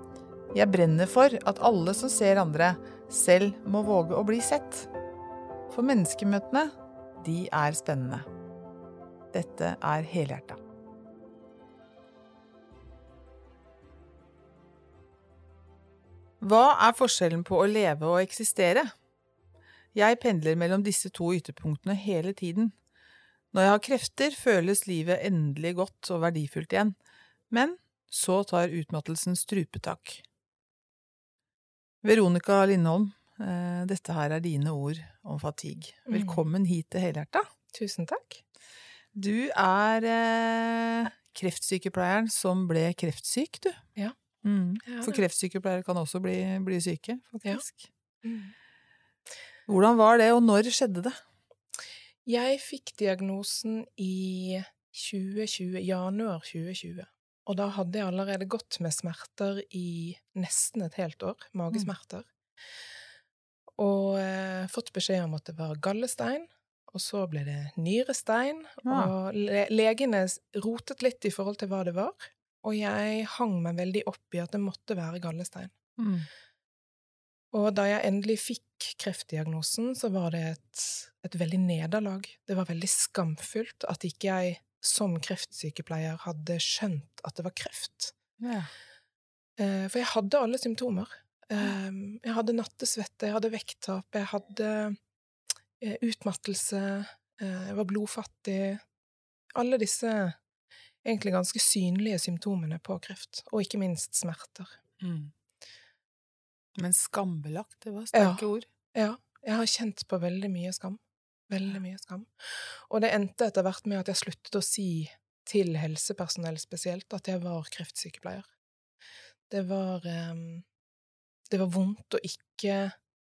Jeg brenner for at alle som ser andre, selv må våge å bli sett. For menneskemøtene, de er spennende. Dette er helhjerta. Hva er forskjellen på å leve og eksistere? Jeg pendler mellom disse to ytterpunktene hele tiden. Når jeg har krefter, føles livet endelig godt og verdifullt igjen, men så tar utmattelsen strupetak. Veronica Lindholm, eh, dette her er dine ord om fatigue. Velkommen hit til Helhjerta. Tusen takk. Du er eh, kreftsykepleieren som ble kreftsyk, du. Ja. Mm. For kreftsykepleiere kan også bli, bli syke, faktisk. Mm. Hvordan var det, og når skjedde det? Jeg fikk diagnosen i 2020, januar 2020. Og da hadde jeg allerede gått med smerter i nesten et helt år, magesmerter. Og eh, fått beskjed om at det var gallestein, og så ble det nyrestein. Ja. Og le legene rotet litt i forhold til hva det var, og jeg hang meg veldig opp i at det måtte være gallestein. Mm. Og da jeg endelig fikk kreftdiagnosen, så var det et, et veldig nederlag. Det var veldig skamfullt at ikke jeg som kreftsykepleier hadde skjønt at det var kreft. Ja. Eh, For jeg hadde alle symptomer. Eh, Jeg hadde nattesvette, jeg hadde vekttap, jeg hadde eh, utmattelse, eh, jeg var blodfattig. Alle disse egentlig ganske synlige symptomene på kreft, og ikke minst smerter. Mm. Men skambelagt, det var sterke ord. Ja, jeg har kjent på veldig mye skam. Veldig mye skam. Og det endte etter hvert med at jeg sluttet å si til helsepersonell spesielt at jeg var kreftsykepleier. Det var um, Det var vondt å ikke